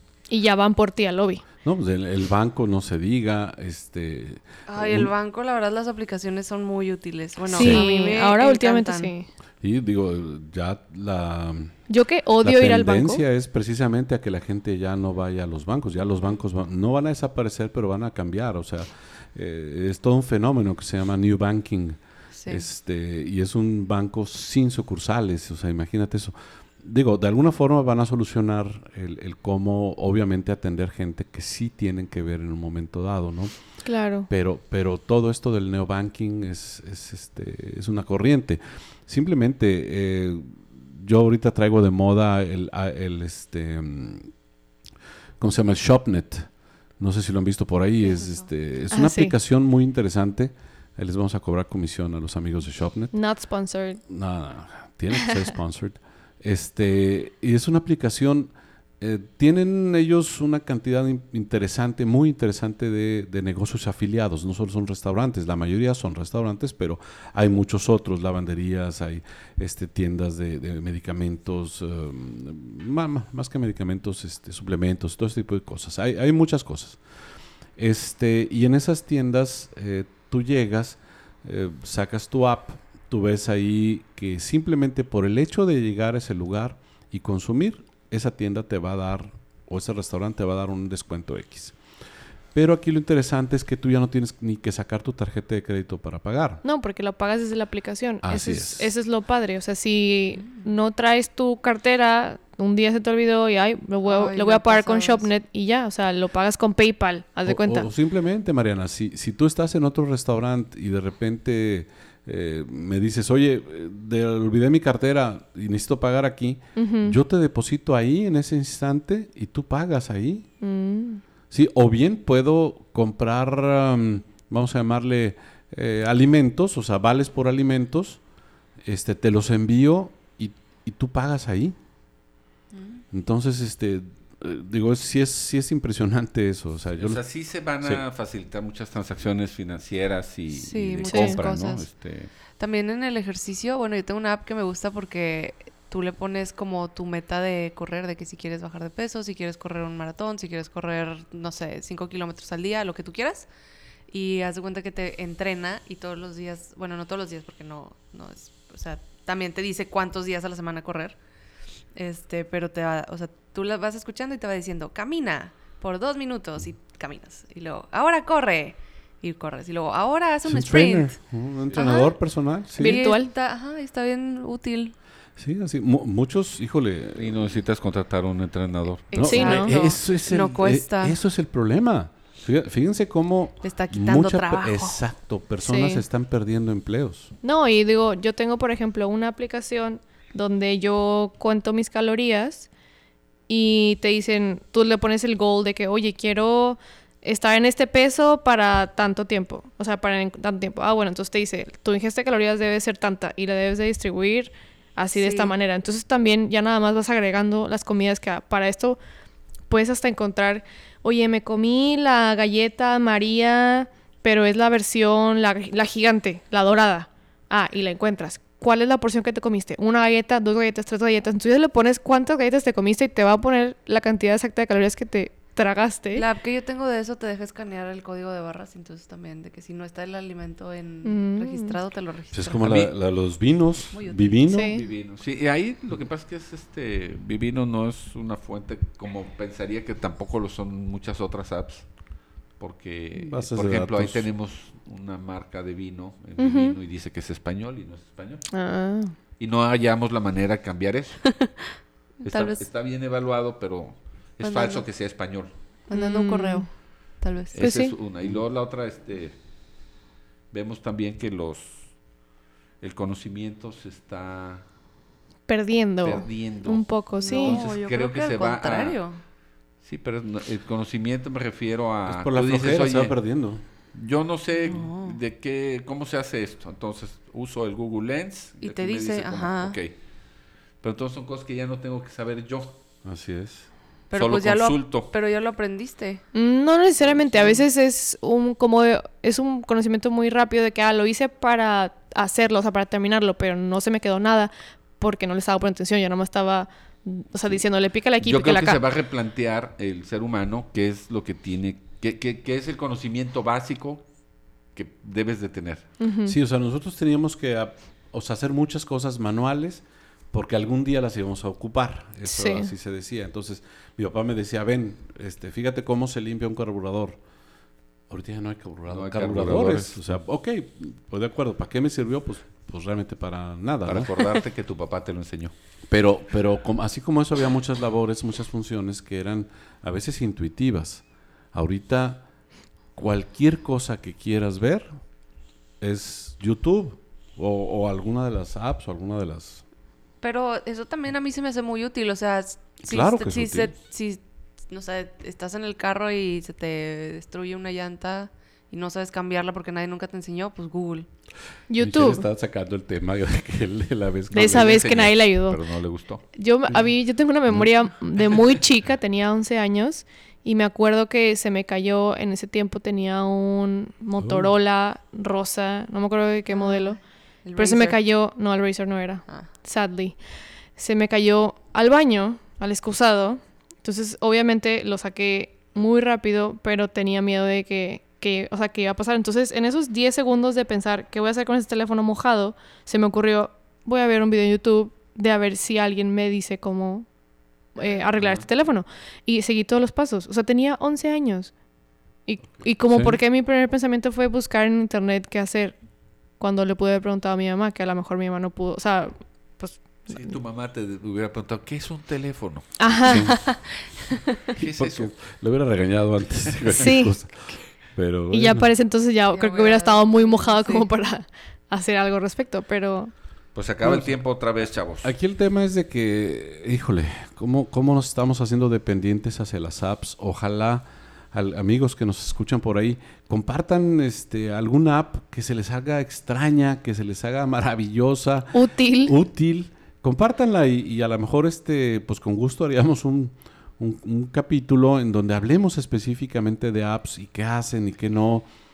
Y ya van por ti al lobby. No, pues el, el banco no se diga, este... Ay, el un- banco, la verdad, las aplicaciones son muy útiles. Bueno, sí, a mí me ahora últimamente encantan. sí. Y digo, ya la... Yo que La odio ir al banco. tendencia es precisamente a que la gente ya no vaya a los bancos. Ya los bancos va- no van a desaparecer, pero van a cambiar. O sea, eh, es todo un fenómeno que se llama New Banking. Sí. Este, y es un banco sin sucursales. O sea, imagínate eso. Digo, de alguna forma van a solucionar el, el cómo, obviamente, atender gente que sí tienen que ver en un momento dado, ¿no? Claro. Pero, pero todo esto del neobanking es, es, este, es una corriente. Simplemente, eh, yo ahorita traigo de moda el, a- el, este, mm, ¿cómo se llama? El ShopNet. No sé si lo han visto por ahí. Es, este, es Ah, una sí. aplicación muy interesante. Ahí les vamos a cobrar comisión a los amigos de ShopNet. Not sponsored. No, no, no, tiene que ser sponsored. Este, y es una aplicación. eh, tienen ellos una cantidad in- interesante, muy interesante de, de negocios afiliados. No solo son restaurantes, la mayoría son restaurantes, pero hay muchos otros, lavanderías, hay este, tiendas de, de medicamentos, em, ma- ma- más que medicamentos, este, suplementos, todo este tipo de cosas. Hay, hay muchas cosas. Este, y en esas tiendas eh, tú llegas, eh, sacas tu app, tú ves ahí que simplemente por el hecho de llegar a ese lugar y consumir, esa tienda te va a dar, o ese restaurante te va a dar un descuento X. Pero aquí lo interesante es que tú ya no tienes ni que sacar tu tarjeta de crédito para pagar. No, porque lo pagas desde la aplicación. Así eso es, es. Eso es lo padre. O sea, si no traes tu cartera, un día se te olvidó y ay, lo voy a, Ay, lo me voy ha a pagar con pasado eso. ShopNet y ya. O sea, lo pagas con PayPal. Haz de O- cuenta. O, simplemente, Mariana, si, si tú estás en otro restaurante y de repente eh, me dices, oye, eh, de- olvidé mi cartera y necesito pagar aquí, yo te deposito ahí en ese instante y tú pagas ahí. Mm. Sí, o bien puedo comprar, am, vamos a llamarle, eh, alimentos, o sea, vales por alimentos, este, te los envío y, y tú pagas ahí. Mm. Entonces, este, eh, digo, es- sí es, sí es impresionante eso. O sea, yo O lo- sea, sí se van Sí. a facilitar muchas transacciones financieras y, Sí, y de muchas compra, ¿no? cosas. Este, También en el ejercicio, bueno, yo tengo una app que me gusta porque tú le pones como tu meta de correr, de que si quieres bajar de peso, si quieres correr un maratón, si quieres correr, no sé, 5 kilómetros al día, lo que tú quieras. Y haz de cuenta que te entrena y todos los días, bueno, no todos los días porque no, no es, o sea, también te dice cuántos días a la semana correr. Este, pero te va, o sea, tú la vas escuchando y te va diciendo, camina por dos minutos y caminas. Y luego, ahora corre. Y corres. Y luego, ahora haz es un, un sprint. trainer, un entrenador Ajá. personal. Sí, Y Vir- virtual. Está, ajá, está bien útil. sí así. mu- muchos, híjole, y no necesitas contratar un entrenador. No, Sí, eh, ¿no? Eso es el, No eh, cuesta. eso es el problema. Fíjense, fíjense cómo Le está quitando mucha per- trabajo. exacto, personas Sí. están perdiendo empleos. No, y digo, yo tengo, por ejemplo, una aplicación donde yo cuento mis calorías y te dicen, tú le pones el goal de que, oye, quiero estar en este peso para tanto tiempo. O sea, para en tanto tiempo. Ah, bueno, entonces te dice, tu ingesta de calorías debe ser tanta y la debes de distribuir así de esta Sí. manera. Entonces también ya nada más vas agregando las comidas que ah, para esto puedes hasta encontrar, oye, me comí la galleta María, pero es la versión, la, la gigante, la dorada. Ah, y la encuentras. ¿Cuál es la porción que te comiste? Una galleta, dos galletas, tres galletas. Entonces le pones cuántas galletas te comiste y te va a poner la cantidad exacta de calorías que te tragaste. La app que yo tengo de eso te deja escanear el código de barras, entonces también, de que si no está el alimento en Mm. registrado, te lo Pues registra. es como A la, mí- la- los vinos, Muy útil. vivino. Sí. Vivino. Sí, y ahí lo que pasa es que es este Vivino no es una fuente como pensaría que tampoco lo son muchas otras apps. Porque, Bases por de ejemplo, ahí datos. tenemos una marca de vino, en Ujú. Vivino, y dice que es español y no es español. Ah. Y no hallamos la manera de cambiar eso. está, vez- está bien evaluado, pero es Pues no, falso no. que sea español. Mandando un Mm. correo, tal vez. Pues Esa es sí. una. Y luego la otra, este, vemos también que los el conocimiento se está Perdiendo. perdiendo. Un poco, sí. No. Entonces, yo creo creo que que al se va a- contrario. Sí, pero no- el conocimiento me refiero a... Es por la Ah, tú dices, flojera se va "Oye, perdiendo. yo no sé de qué, cómo se hace esto. Entonces uso el Google Lens. Y aquí te me dice, cómo. ajá. Ok. Pero entonces son cosas que ya no tengo que saber yo. Así es. Pero Solo pues ya consulto. lo pero ya lo aprendiste. Mm, No necesariamente, a veces es un como es un conocimiento muy rápido de que ah, lo hice para hacerlo, o sea, para terminarlo, pero no se me quedó nada porque no le estaba poniendo atención, yo nomás estaba o sea, diciéndole pícale aquí, yo creo pícale que acá. se va a replantear el ser humano qué es lo que tiene, qué, qué- qué es el conocimiento básico que debes de tener. Sí, o sea, nosotros teníamos que a- o sea, hacer muchas cosas manuales porque algún día las íbamos a ocupar. Eso Sí. así se decía. Entonces, mi papá me decía, ven, este, fíjate cómo se limpia un carburador. Ahorita ya no hay, carburado- No hay carburadores. carburadores. O sea, ok, pues de acuerdo. ¿Para qué me sirvió? Pues, pues realmente para nada. Para ¿no? acordarte que tu papá te lo enseñó. Pero, pero com- así como eso había muchas labores, muchas funciones que eran a veces intuitivas. Ahorita cualquier cosa que quieras ver es YouTube o, o alguna de las apps o alguna de las... Pero eso también a mí se me hace muy útil. O sea, s- si, Claro se- que es si, útil. se- si, no sé, estás en el carro y se te destruye una llanta y no sabes cambiarla porque nadie nunca te enseñó, pues Google. Michelle YouTube. está sacando el tema de que le- la vez De esa hablé. vez que nadie le ayudó. Pero no le gustó. Yo, a mí, yo tengo una memoria de muy chica, tenía 11 años, y me acuerdo que se me cayó, en ese tiempo tenía Oh. un Motorola rosa, no me acuerdo de qué Ah, modelo, El pero se me Razer. cayó, no, el Razer no era, Ah. sadly, se me cayó al baño, al excusado, entonces obviamente lo saqué muy rápido, pero tenía miedo de que, que, o sea, que iba a pasar, entonces en esos 10 segundos de pensar qué voy a hacer con este teléfono mojado, se me ocurrió, voy a ver un video en YouTube de a ver si alguien me dice cómo eh, arreglar este teléfono. Y seguí todos los pasos. O sea, tenía 11 años. Y, y como Sí. porque mi primer pensamiento fue buscar en internet qué hacer cuando le pude haber preguntado a mi mamá, que a lo mejor mi mamá no pudo, o sea, pues, Si tu mamá te hubiera preguntado, ¿qué es un teléfono? ¿Qué es Porque eso? lo hubiera regañado antes. de cualquier Sí. cosa. Pero y ya bueno, parece entonces ya, Ya creo que voy a- hubiera estado muy mojado sí. como para hacer algo al respecto, pero Pues acaba el tiempo otra vez, chavos. Aquí el tema es de que, híjole, ¿cómo, cómo nos estamos haciendo dependientes hacia las apps? Ojalá, al- amigos que nos escuchan por ahí, compartan este, alguna app que se les haga extraña, que se les haga maravillosa, útil. útil. Compártanla y, y a lo mejor, este, pues con gusto haríamos un, un- un capítulo en donde hablemos específicamente de apps y qué hacen y qué no.